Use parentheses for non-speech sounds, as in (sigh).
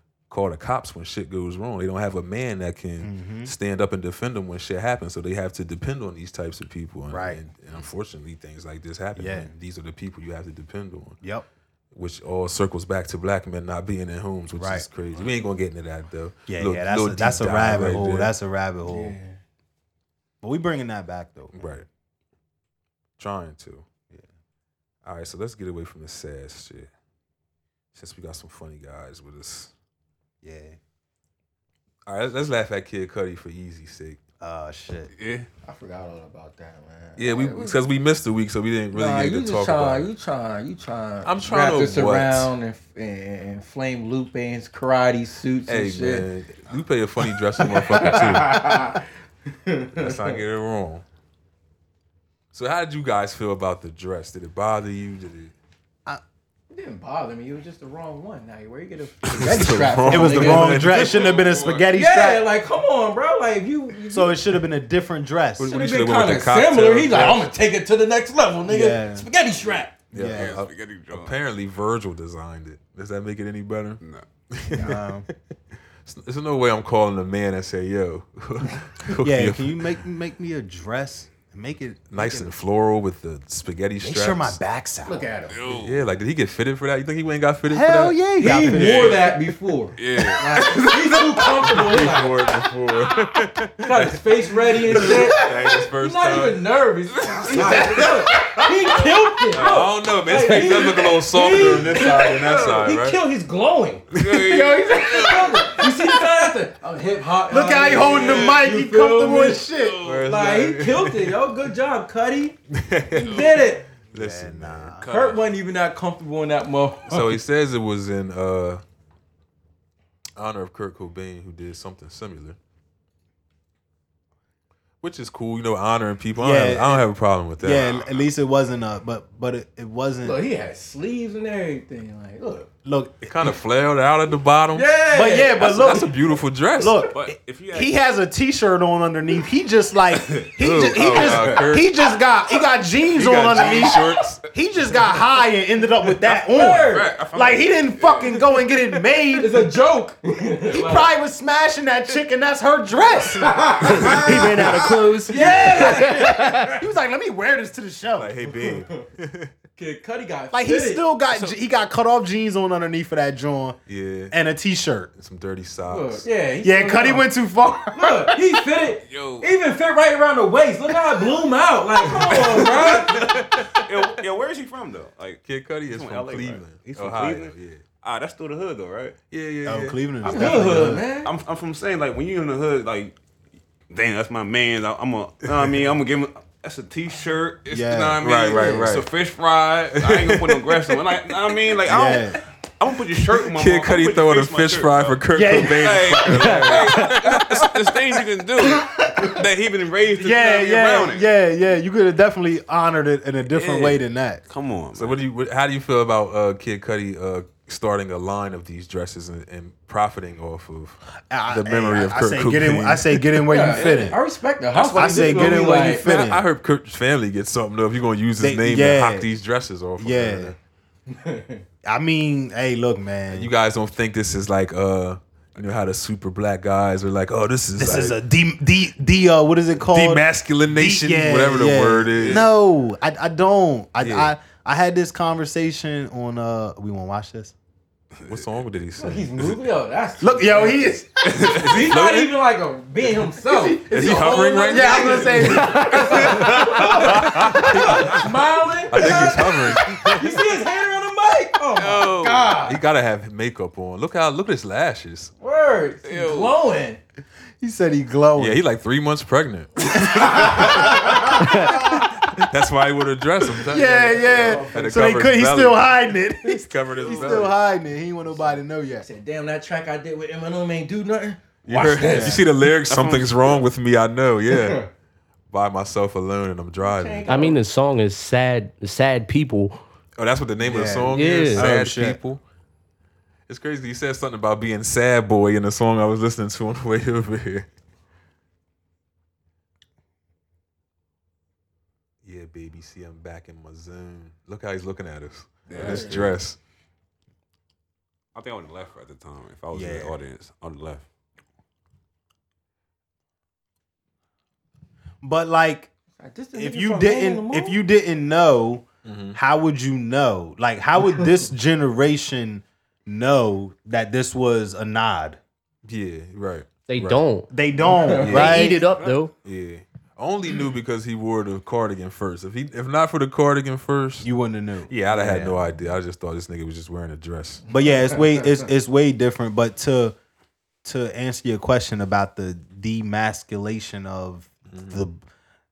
call the cops when shit goes wrong. They don't have a man that can Mm-hmm. stand up and defend them when shit happens, so they have to depend on these types of people. And, Right. and, and unfortunately, things like this happen. Yeah. And these are the people you have to depend on yep. which all circles back to black men not being in homes, which Right. is crazy. We ain't gonna get into that though. Yeah, Little- yeah. That's little a, that's deep a dive rabbit right hole. there. That's a rabbit hole. But we bringing that back though. right. Trying to. Yeah. All right, so let's get away from the sad shit. Since we got some funny guys with us. Yeah. All right, let's, let's laugh at Kid Cudi for easy's sake. Oh shit. Yeah, I forgot all about that, man. yeah, we because we missed the week, so we didn't really nah, get to you just talk trying, about. you it. trying, you trying. I'm trying wrap to this what? around and, and, and flame Lupe and his karate suits Hey and shit. man, you pay a funny dress for motherfucker (laughs) too. Let's not get it wrong. So how did you guys feel about the dress? Did it bother you? Did (laughs) it? It didn't bother me. It was just the wrong one. Now, where you get a the (laughs) spaghetti strap? wrong- from, It was the nigga? wrong dress. It shouldn't have been a spaghetti strap. Yeah, like come on, bro. Like if you, you So it should have been a different dress. What- should what have you been should've went kind with the of cocktail similar. He's like, dress. I'm gonna take it to the next level, nigga. Yeah. Spaghetti strap. Yeah. Yeah. uh, Spaghetti Joe. apparently, Virgil designed it. Does that make it any better? (laughs) No. Um, It's- There's no way I'm calling a man and say, (laughs) "Yo, hook me yeah, up." can you make make me a dress and make it nice and floral with the spaghetti make straps"? sure my back's out? Look at him. Yeah, like did he get fitted for that? You think he ain't got fitted Hell for that? yeah, he He got wore fitted. (laughs) that before. Yeah. (laughs) Like, he's too comfortable. He's like, Wore it before. (laughs) got his face ready and shit. That ain't his first He's not time. (laughs) even nervous. He's like, look, he killed it. I don't know, man. His Like, face does look a little he- softer on this side than (laughs) that side, He right? killed. He's glowing. (laughs) yeah. He's killed it. You see the guy at the I'm hip hop. oh, Look how he holding the mic. You He feel comfortable me? as shit. Whereas Like that- he killed it, yo. Good (laughs) job, Cuddy. You did it. Listen, man. Kurt wasn't even that comfortable in that moment. So Oh, he says it was in uh, honor of Kurt Cobain, who did something similar, which is cool. You know, honoring people. I, don't Yeah. have, I don't have a problem with that. Yeah, at least it wasn't a but but it, it wasn't Look, look, he had sleeves and everything. Like, look. it kind of flared out at the bottom. Yeah. but yeah, but that's, look that's a beautiful dress. look But if you he has a t-shirt on underneath. He (laughs) just like he Ooh, just he oh, uh, just Kurt. he just got he got jeans He on got jean underneath. shorts. He just got high and ended up with (laughs) that Right, I on. found Like it. he didn't fucking go and get it (laughs) made. It's a joke. He probably was smashing that chick, and that's her (laughs) dress. he ran out of clothes. Yeah, like, he was like, "Let me wear this to the show." Like, Like, hey, Bean. Kid Cuddy got he fitted. still got he got cut off jeans on underneath for that joint Yeah. and a t-shirt. Some dirty Look, socks. yeah. he Yeah, still Cuddy got- went too far. Look, he fitted. Yo. Even fit right around the waist. Look how it bloom out. Like, come on, bro. yo, yo, where is he from though? Like, Kid Cudi is from from, LA, right? Cleveland. Oh, He's from Ohio, Cleveland? ah, that's still the hood though, right? Yeah. Yeah, yeah, yeah. Cleveland is Good hood, man. uh, I'm, I'm from saying like when you in the hood, like, damn, that's my man. I, I'm a, you know what I mean, I'm gonna give him. That's a T-shirt. It's, Yeah. You know what I mean? Right, right, It's a right. fish fry. I ain't gonna put no grass on. it. Like, know what I mean, like, I don't. Yeah. I'm gonna put your shirt on my Kid mom. I'ma Cudi put throwing your a face in my fish shirt, fry bro. for Kurt Yeah. Cobain. Hey, hey, it's- it's things you can do that he been raised to Yeah, be yeah, around it. yeah, yeah. You could have definitely honored it in a different way than that. Come on, So what do you? What, how do you feel about uh, Kid Cudi uh, starting a line of these dresses and, and profiting off of the memory I, of I Kurt say get in. Cobain? I say get in where you fit in. I respect the hustle. what I This say, is get gonna in be where you like- fit. Man, I heard Kurt's family get something though. If you're gonna use his They- name yeah. to hock these dresses off, of Yeah. her. I mean, hey, look, man. you guys don't think this is like uh, you know how the super black guys are like, oh, this is this like is a D D D. Uh, what is it called? demasculination, Yeah, whatever the yeah. word is. No, I, I don't. I, Yeah. I I had this conversation on. uh We want to watch this. What song did he He's sing? moving. Yo, that's Look, yo, he is. He's not even like a being himself. Is he hovering right Yeah, now? I was gonna say. Smiling. I think he's (laughs) hovering. You see his hand on the mic? Oh my Yo. god. He gotta have makeup on. Look how look at his lashes. Words. He's Yo. glowing. He said he glowing. Yeah, he like three months (laughs) pregnant. That's why he would address him. yeah, yeah. Had to So they cover could. his He's belly. still (laughs) hiding it. He's, covered his belly. still hiding it. He ain't want nobody to know yet. Said, damn, that track I did with Eminem ain't do nothing. You, heard- you see the lyrics? Something's wrong with me. I know. Yeah. By myself alone and I'm driving. I mean, the song is sad. Sad people. Oh, that's what the name of the Yeah. song is. Yeah. Sad Oh, shit. people. It's crazy. He said something about being sad boy in the song I was listening to on the way over here. Yeah, baby. See, I'm back in my zone. Look how he's looking at us. with this dress. I think I would have left at the time if I was in the Yeah. audience. I would have left. But like, Like, this the if nigga you from Man in the didn't, Moon? if you didn't know, Mm-hmm. how would you know? Like, how would (laughs) this generation know that this was a nod? Yeah, right. They Right. don't. (laughs) They don't, right? They eat it up though. Yeah. Only (clears throat) knew because he wore the cardigan first. If he, if not for the cardigan first, You wouldn't have knew. Yeah, I'd have had no idea. I just thought this nigga was just wearing a dress. But yeah, it's way it's it's way different. But to to answer your question about the demasculation of Mm-hmm. the